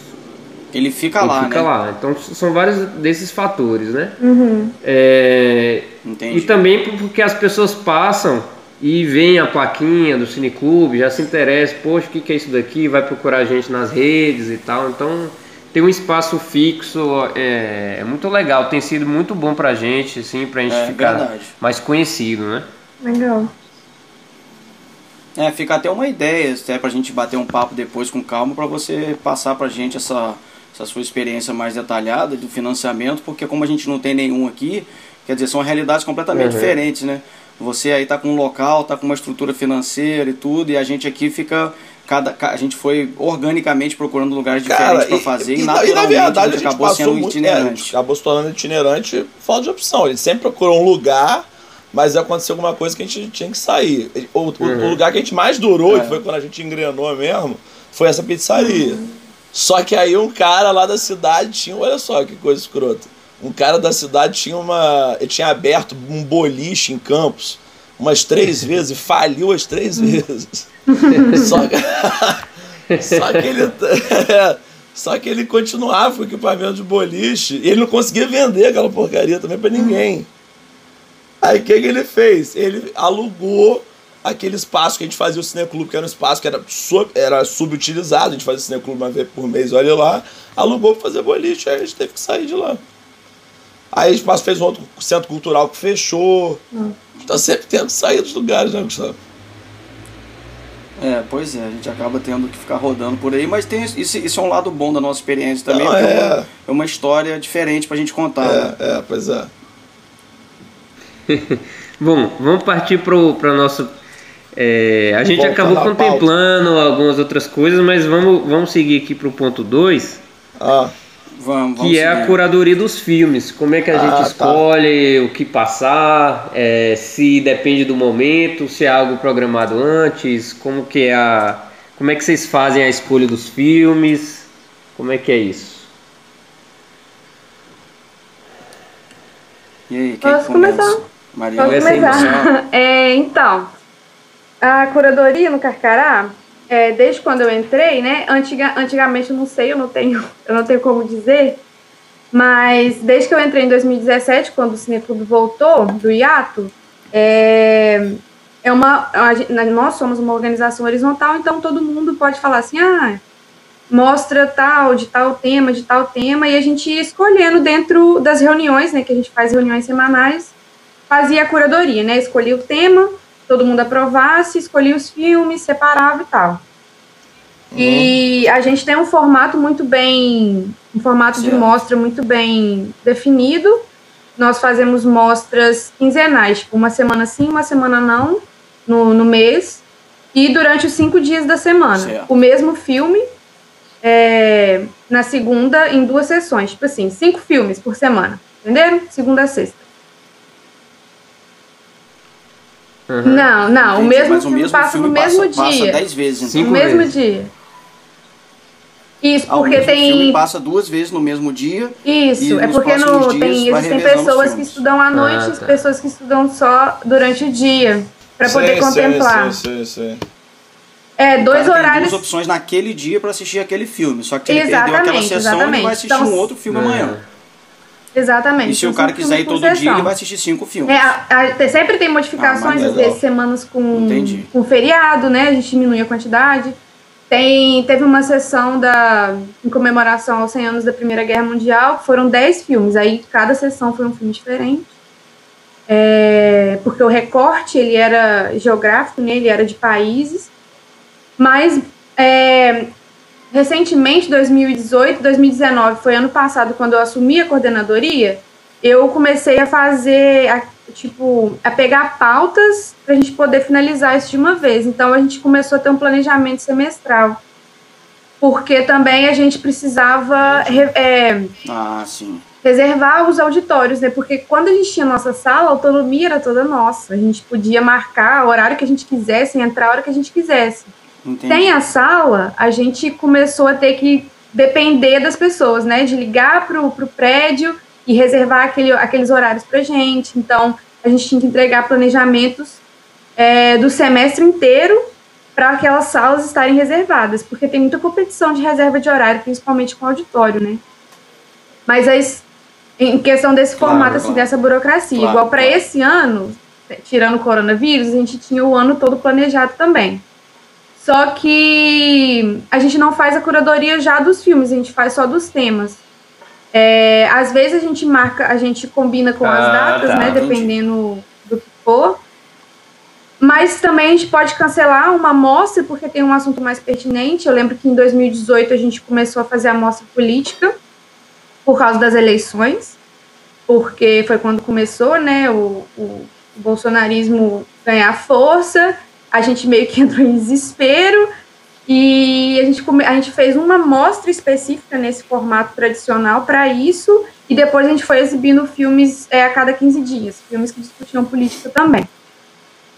ele fica ele lá, fica né? lá. Então, são vários desses fatores, né? Uhum. É, e também porque as pessoas passam e vem a plaquinha do Cineclube, já se interessa, poxa, o que, que é isso daqui? Vai procurar a gente nas redes e tal. Então tem um espaço fixo, é, é muito legal, tem sido muito bom pra gente, assim, pra gente é, ficar verdade. mais conhecido, né? Legal. É, fica até uma ideia, até pra gente bater um papo depois com calma, para você passar pra gente essa, essa sua experiência mais detalhada do financiamento, porque como a gente não tem nenhum aqui, quer dizer, são realidades completamente uhum. diferentes, né? Você aí tá com um local, tá com uma estrutura financeira e tudo, e a gente aqui fica cada a gente foi organicamente procurando lugares diferentes para fazer e, e, naturalmente e na verdade, a gente, acabou sendo muito, itinerante. É, acabou se tornando itinerante falta de opção. Ele sempre procurou um lugar, mas aconteceu alguma coisa que a gente tinha que sair. O, uhum. o lugar que a gente mais durou, é. que foi quando a gente engrenou mesmo, foi essa pizzaria. Uhum. Só que aí um cara lá da cidade tinha, olha só que coisa escrota um cara da cidade tinha uma. Ele tinha aberto um boliche em Campos umas três vezes e faliu as três vezes. só, que, só que ele. só que ele continuava com o equipamento de boliche e ele não conseguia vender aquela porcaria também para ninguém. Aí o que, que ele fez? Ele alugou aquele espaço que a gente fazia o cineclube, que era um espaço que era, sub, era subutilizado, a gente fazia o cineclube uma vez por mês, olha lá, alugou para fazer boliche, aí a gente teve que sair de lá. Aí o espaço fez um outro centro cultural que fechou. Hum. Está sempre tendo que sair dos lugares, né, Gustavo? É, pois é, a gente acaba tendo que ficar rodando por aí, mas tem isso, isso é um lado bom da nossa experiência também, Não, é, é, uma, é uma história diferente pra gente contar. É, né? é pois é. Bom, vamos partir para o nosso. É, a gente Voltando acabou à pauta. contemplando algumas outras coisas, mas vamos, vamos seguir aqui para o ponto 2, Ah, Vamos, vamos que é a curadoria dos filmes. Como é que a Ah, gente tá. escolhe o que passar, é, se depende do momento, se é algo programado antes, como que é a. Como é que vocês fazem a escolha dos filmes? Como é que é isso? E aí, quem Posso começa? começar? Maria. Aí, começar. É, então, a curadoria no Carcará, é, desde quando eu entrei, né? Antiga, antigamente eu não sei, eu não tenho, eu não tenho como dizer, mas desde que eu entrei em 2017, quando o Cineclube voltou do hiato, é, é uma, a gente- nós somos uma organização horizontal, então todo mundo pode falar assim, ah, mostra tal, de tal tema, de tal tema, e a gente ia escolhendo dentro das reuniões, né, que a gente faz reuniões semanais, fazia a curadoria, né, escolhia o tema, todo mundo aprovasse, escolhia os filmes, separava e tal. E a gente tem um formato muito bem, um formato de Certo. mostra muito bem definido. Nós fazemos mostras quinzenais, tipo uma semana sim, uma semana não, no, no mês, e durante os cinco dias da semana. Certo. O mesmo filme, é, na segunda, em duas sessões. Tipo assim, cinco filmes por semana, entenderam? Segunda a sexta. Uhum. Não, não, o Entendi, mesmo mas filme passa no mesmo passa, Passa dia. 10 vezes, então. Cinco no mesmo vezes. dia. Isso, Ah, o porque mesmo filme tem. passa duas vezes no mesmo dia. Isso, E é porque no, tem, existem pessoas que estudam à noite Ah, e tá. pessoas que estudam só durante o dia, para poder contemplar. sei, sei, sei. É, O dois horários. duas opções naquele dia pra assistir aquele filme. Só que ele perdeu aquela Exatamente, sessão, ele exatamente. vai assistir Então, um outro filme É. amanhã. Exatamente. E se o cara quiser ir todo por dia, ele sessão. vai assistir cinco filmes. É, a- a- sempre tem modificações, Ah, às legal. vezes semanas com, Entendi. com feriado, né? A gente diminui a quantidade. Tem, teve uma sessão da, em comemoração aos 100 anos da Primeira Guerra Mundial, foram 10 filmes. Aí cada sessão foi um filme diferente. É, porque o recorte ele era geográfico, né? ele era de países. Mas é, recentemente, 2018, 2019, foi ano passado, quando eu assumi a coordenadoria, eu comecei a fazer, a, tipo, a pegar pautas para a gente poder finalizar isso de uma vez. Então a gente começou a ter um planejamento semestral. Porque também a gente precisava re- é, Ah, reservar os auditórios, né? Porque quando a gente tinha nossa sala, a autonomia era toda nossa. A gente podia marcar o horário que a gente quisesse, entrar a hora que a gente quisesse. Entendi. Tem a sala, a gente começou a ter que depender das pessoas, né? De ligar pro, pro prédio e reservar aquele, aqueles horários pra gente. Então, a gente tinha que entregar planejamentos é, do semestre inteiro para aquelas salas estarem reservadas, porque tem muita competição de reserva de horário, principalmente com auditório, né? Mas as- em questão desse Claro, formato, assim, claro. dessa burocracia, Claro, igual para esse ano, tirando o coronavírus, a gente tinha o ano todo planejado também. Só que a gente não faz a curadoria já dos filmes, a gente faz só dos temas. É, às vezes a gente marca, a gente combina com as Ah, datas, tá, né? entendi. Dependendo do que for. Mas também a gente pode cancelar uma amostra porque tem um assunto mais pertinente. Eu lembro que em 2018 a gente começou a fazer a amostra política por causa das eleições, porque foi quando começou, né? O, o bolsonarismo ganhar força, a gente meio que entrou em desespero e a gente, a gente fez uma mostra específica nesse formato tradicional para isso e depois a gente foi exibindo filmes é, a cada 15 dias, filmes que discutiam política também.